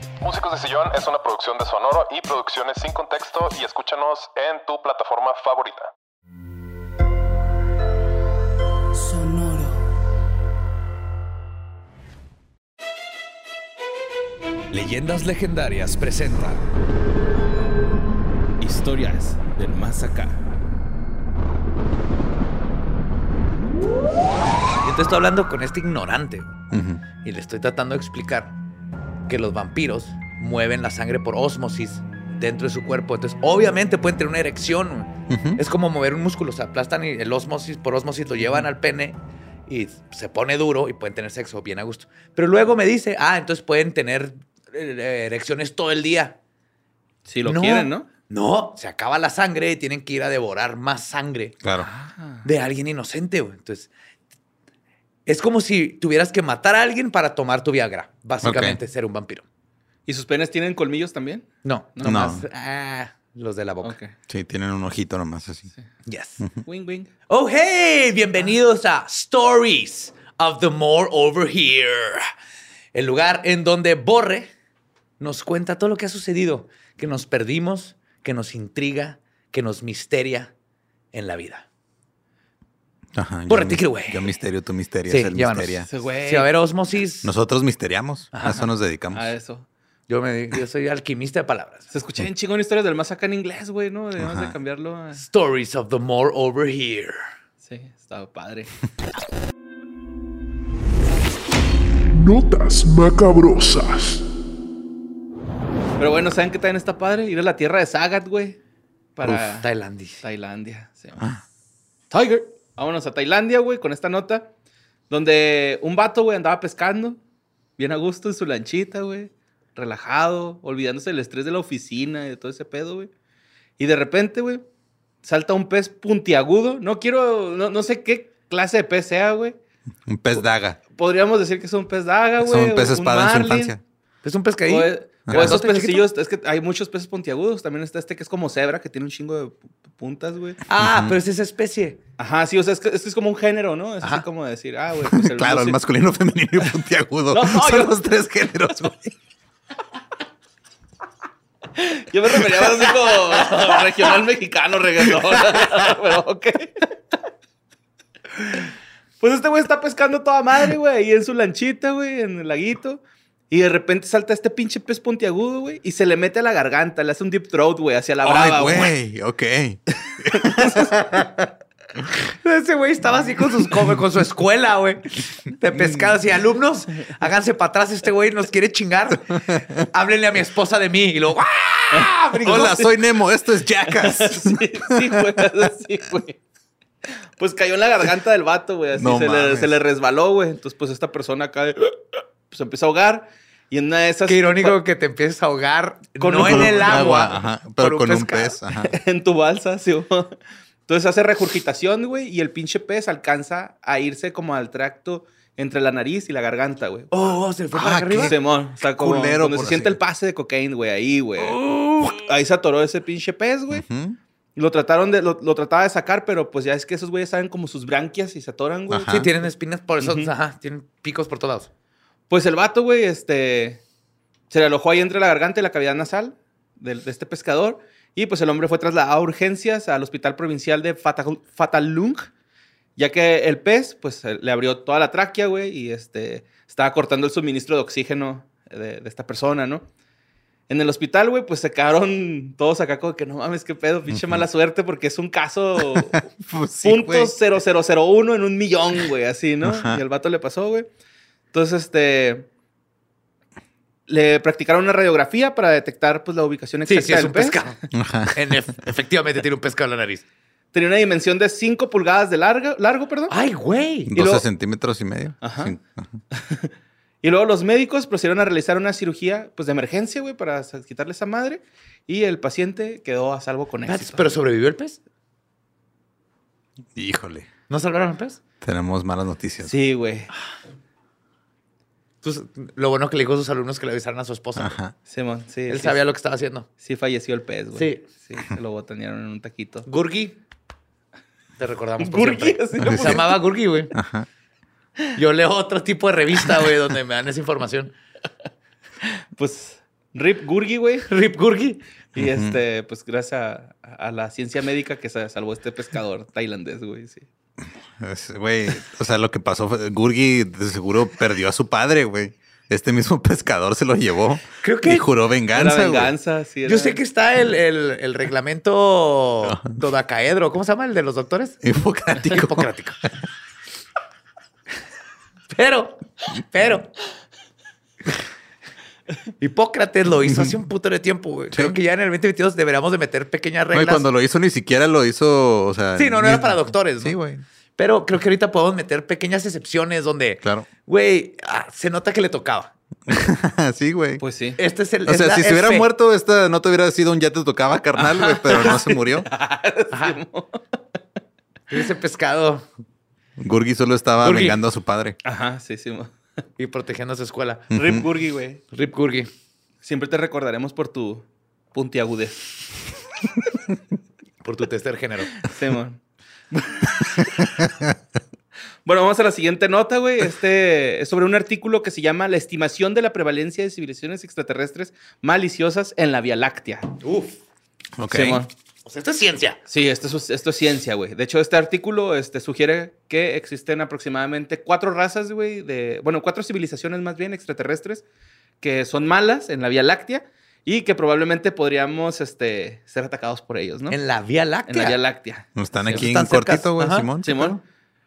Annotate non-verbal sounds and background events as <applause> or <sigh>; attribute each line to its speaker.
Speaker 1: Músicos de Sillón es una producción de Sonoro y Producciones sin contexto y escúchanos en tu plataforma favorita.
Speaker 2: Sonoro.
Speaker 3: Leyendas legendarias presenta
Speaker 4: Historias del más acá.
Speaker 3: Yo te estoy hablando con este ignorante y le estoy tratando de explicar que los vampiros mueven la sangre por ósmosis dentro de su cuerpo. Entonces, obviamente pueden tener una erección. güey.
Speaker 5: Ujú.
Speaker 3: Es como mover un músculo. Se aplastan y el ósmosis por ósmosis lo llevan al pene y se pone duro y pueden tener sexo bien a gusto. Pero luego me dice, ah, entonces pueden tener eh, erecciones todo el día.
Speaker 4: Si lo quieren, ¿no?
Speaker 3: No, se acaba la sangre y tienen que ir a devorar más sangre
Speaker 5: Claro.
Speaker 3: de alguien inocente, güey. Entonces, es como si tuvieras que matar a alguien para tomar tu Viagra. Básicamente, ser un vampiro.
Speaker 4: ¿Y sus penes tienen colmillos también?
Speaker 3: No,
Speaker 4: No.
Speaker 3: nomás ah, los de la boca.
Speaker 4: Ok. Mm.
Speaker 5: Sí, tienen un ojito nomás así.
Speaker 3: Yes.
Speaker 4: Wing, wing.
Speaker 3: Oh, hey, bienvenidos a Stories of the More Over Here. El lugar en donde Borre nos cuenta todo lo que ha sucedido, que nos perdimos, que nos intriga, que nos misteria en la vida.
Speaker 5: Ajá. yo
Speaker 3: Por
Speaker 5: mis-
Speaker 3: tigre, güey.
Speaker 5: Yo misterio, tú misterio,
Speaker 3: Sí,
Speaker 5: es el
Speaker 3: llévanos.
Speaker 5: misteria.
Speaker 4: Ese güey.
Speaker 3: Si va a haber osmosis,
Speaker 5: Nosotros misteriamos, a eso nos dedicamos.
Speaker 4: A eso.
Speaker 3: yo, me, yo soy alquimista de palabras.
Speaker 4: Se escuché en chingón historias del más acá en inglés, güey, ¿no? Debemos de
Speaker 5: Ajá.
Speaker 4: cambiarlo a...
Speaker 3: Stories of the More Over Here.
Speaker 4: Sí, estaba padre.
Speaker 6: Notas macabrosas.
Speaker 4: Pero bueno, ¿saben qué también está padre? Ir a la tierra de Sagat, güey. Para
Speaker 3: Uf, Tailandia.
Speaker 4: Tailandia. sí.
Speaker 5: Ah.
Speaker 4: Tiger. Vámonos a Tailandia, güey, con esta nota. Donde un vato, güey, andaba pescando. Bien a gusto en su lanchita, güey. Relajado, olvidándose del estrés de la oficina y de todo ese pedo, güey. Y de repente, güey, salta un pez puntiagudo. No quiero, no, no sé qué clase de pez sea, güey.
Speaker 5: Un pez daga.
Speaker 4: Podríamos decir que es un pez daga, Ah, güey.
Speaker 5: Son un pez
Speaker 4: o
Speaker 5: espada en su
Speaker 4: marlin.
Speaker 5: infancia.
Speaker 3: Es un pescadillo.
Speaker 4: O, e- o
Speaker 5: Grandote,
Speaker 4: esos pececillos, es que hay muchos peces puntiagudos. También está este que es como cebra, que tiene un chingo de pu- puntas, güey.
Speaker 3: Ah, pero es esa especie.
Speaker 4: Ajá, sí, o sea, es que, es que es como un género, ¿no? Es así
Speaker 3: Ajá.
Speaker 4: como decir, ah, güey, pues el
Speaker 5: <laughs> Claro, el
Speaker 4: músico-
Speaker 5: masculino, femenino y
Speaker 4: <laughs>
Speaker 5: puntiagudo.
Speaker 4: No, no,
Speaker 5: Son
Speaker 4: yo-
Speaker 5: los tres géneros, güey.
Speaker 4: Yo me refería más así como <laughs> regional mexicano, reggaetón. <laughs> Pero ok. Pues este güey está pescando toda madre, güey, ahí en su lanchita, güey, en el laguito. Y de repente salta este pinche pez puntiagudo, güey, y se le mete a la garganta, le hace un deep throat, güey, hacia la <laughs> brava,
Speaker 5: Ay,
Speaker 4: güey.
Speaker 5: güey, ok.
Speaker 3: Ese güey estaba así con sus come, con su escuela, güey. De pescados y alumnos. Háganse para atrás, este güey nos quiere chingar. Háblenle a mi esposa de mí. Y luego, <laughs> ¡ah! Brincó.
Speaker 5: Hola, soy Nemo, esto es Jackass.
Speaker 4: Sí, sí, güey, así, güey. Pues cayó en la garganta del vato, güey. Así
Speaker 5: No
Speaker 4: se, le,
Speaker 5: mames.
Speaker 4: se le resbaló, güey. Entonces, pues esta persona acá de- pues empieza a ahogar. Y en una de esas.
Speaker 3: Qué irónico que te empieces a ahogar
Speaker 4: <laughs> Con
Speaker 3: no
Speaker 4: un-
Speaker 3: en
Speaker 4: con
Speaker 3: el
Speaker 4: un
Speaker 3: agua,
Speaker 5: ajá,
Speaker 3: por
Speaker 5: pero con un
Speaker 3: pescado.
Speaker 5: pez. Ajá.
Speaker 4: <laughs> en tu balsa, sí. güey. Entonces hace regurgitación, güey, y el pinche pez alcanza a irse como al tracto entre la nariz y la garganta, güey.
Speaker 3: Oh, oh, se fue para
Speaker 5: Ah,
Speaker 3: arriba.
Speaker 4: Simón, o sea, como
Speaker 5: culero,
Speaker 4: cuando se
Speaker 5: por
Speaker 4: siente
Speaker 5: así.
Speaker 4: el pase de cocaine, güey, ahí, güey. Ahí se atoró ese pinche pez, <laughs> güey.
Speaker 5: Ujú.
Speaker 4: Lo trataron de, lo, lo trataba de sacar, pero pues ya es que esos güeyes saben como sus branquias y se atoran, güey.
Speaker 5: Ajá.
Speaker 3: Sí, tienen espinas por eso.
Speaker 4: Ujú.
Speaker 3: Ajá, tienen picos por todos lados.
Speaker 4: Pues el vato, güey, este. Se le alojó ahí entre la garganta y la cavidad nasal del- de, este pescador. Y pues el hombre fue trasladado a urgencias al hospital provincial de Fata- Fatalung, ya que el pez, pues eh, le abrió toda la tráquea, güey, y este. Estaba cortando el suministro de oxígeno de, de esta persona, ¿no? En el hospital, güey, pues se quedaron todos acá como que no mames, qué pedo, pinche mala suerte, porque es un caso
Speaker 5: Pues sí, güey.
Speaker 4: punto 0001 en un millón, güey, así, ¿no?
Speaker 5: Ajá.
Speaker 4: Y el vato le pasó, güey. Entonces, este. Le practicaron una radiografía para detectar pues, la ubicación
Speaker 3: Sí,
Speaker 4: exacta
Speaker 3: sí, es
Speaker 4: del
Speaker 3: un
Speaker 4: pez.
Speaker 3: pescado.
Speaker 5: Ajá.
Speaker 3: En ef- efectivamente, tiene un pescado en la nariz.
Speaker 4: Tenía una dimensión de 5 pulgadas de largo, largo perdón.
Speaker 3: ¡Ay, güey!
Speaker 5: 12
Speaker 4: luego-
Speaker 5: centímetros y medio.
Speaker 4: Ajá.
Speaker 5: Sí, ajá.
Speaker 4: Y luego los médicos procedieron a realizar una cirugía pues, de emergencia, güey, para sa- quitarle esa madre. Y el paciente quedó a salvo con éxito.
Speaker 3: ¿Pero sobrevivió el pez?
Speaker 5: Híjole,
Speaker 3: ¿No salvaron al pez?
Speaker 5: tenemos malas noticias.
Speaker 4: Sí, güey.
Speaker 3: Entonces, lo bueno que le dijo a sus alumnos que le avisaran a su esposa.
Speaker 5: Ajá.
Speaker 4: Simón, sí.
Speaker 3: Él
Speaker 4: sí,
Speaker 3: sabía lo que estaba haciendo.
Speaker 4: Sí falleció el pez, güey.
Speaker 3: Sí.
Speaker 4: Sí. se lo botanearon en un taquito.
Speaker 3: Gurgi. Te recordamos por
Speaker 4: Gurgi,
Speaker 3: siempre.
Speaker 4: así
Speaker 5: lo
Speaker 3: Se llamaba Gurgi, güey.
Speaker 5: Ajá.
Speaker 3: Yo leo otro tipo de revista, güey, donde me dan esa información.
Speaker 4: Pues, Rip Gurgi, güey.
Speaker 3: Rip Gurgi.
Speaker 4: Y este, pues gracias a, a la ciencia médica que se salvó este pescador tailandés, güey. Sí.
Speaker 5: Es- Güey, o sea, lo que pasó fue, Gurgi de seguro perdió a su padre, güey. Este mismo <laughs> pescador se lo llevó.
Speaker 3: Creo que-
Speaker 5: Y juró venganza,
Speaker 4: era
Speaker 5: güey.
Speaker 4: venganza, sí.
Speaker 3: Yo
Speaker 4: era-
Speaker 3: sé que está el, el, el reglamento dodacaedro. ¿Cómo se llama? El de los doctores.
Speaker 5: Hipocrático.
Speaker 3: <laughs> Hipocrático. Pero, pero. Hipócrates lo hizo hace un puto de tiempo, güey. Creo que ya en el 2022 deberíamos de meter pequeñas
Speaker 5: Güey,
Speaker 3: reglas.
Speaker 5: cuando lo hizo, ni siquiera lo hizo, o sea...
Speaker 3: Sí, no, no
Speaker 5: ni-
Speaker 3: era para doctores, ¿no?
Speaker 5: Sí, güey.
Speaker 3: Pero creo que ahorita podemos meter pequeñas excepciones donde,
Speaker 5: Claro. <laughs>
Speaker 3: güey, ah, se nota que le tocaba.
Speaker 5: sí, güey.
Speaker 4: Pues sí.
Speaker 3: Este es el.
Speaker 5: o
Speaker 3: es
Speaker 5: sea,
Speaker 3: la
Speaker 5: si se hubiera
Speaker 3: F.
Speaker 5: muerto, esta no te hubiera sido un ya te tocaba
Speaker 3: <laughs>
Speaker 5: carnal, güey, pero no se murió.
Speaker 3: Ajá. Ese pescado
Speaker 5: Gurgi solo estaba
Speaker 3: Gurgi.
Speaker 5: vengando a su padre.
Speaker 4: Ajá, sí, sí. mo-
Speaker 3: y protegiendo a su escuela.
Speaker 5: Mm.
Speaker 4: Rip Gurgi, güey.
Speaker 3: Rip Gurgi.
Speaker 4: Siempre te recordaremos por tu puntiagudez.
Speaker 3: Por tu tester género.
Speaker 5: <laughs>
Speaker 4: Simón. bueno, vamos a la siguiente nota, güey. Este es sobre un artículo que se llama La estimación de la prevalencia de civilizaciones extraterrestres maliciosas en la Vía Láctea.
Speaker 3: Uf.
Speaker 5: Ok.
Speaker 4: Simón.
Speaker 3: O sea, esto es ciencia.
Speaker 4: Sí, esto es, esto es ciencia, güey. De hecho, este artículo este, sugiere que existen aproximadamente cuatro razas, güey, de, bueno, cuatro civilizaciones más bien extraterrestres que son malas en la Vía Láctea y que probablemente podríamos este, ser atacados por ellos, ¿no?
Speaker 3: En la Vía
Speaker 4: En la
Speaker 3: Láctea.
Speaker 4: Vía Láctea.
Speaker 5: Están
Speaker 3: Sí, pues
Speaker 5: aquí
Speaker 3: están
Speaker 5: en cortito,
Speaker 3: cercas.
Speaker 5: güey,
Speaker 3: Ajá,
Speaker 5: Simón.
Speaker 4: Simón.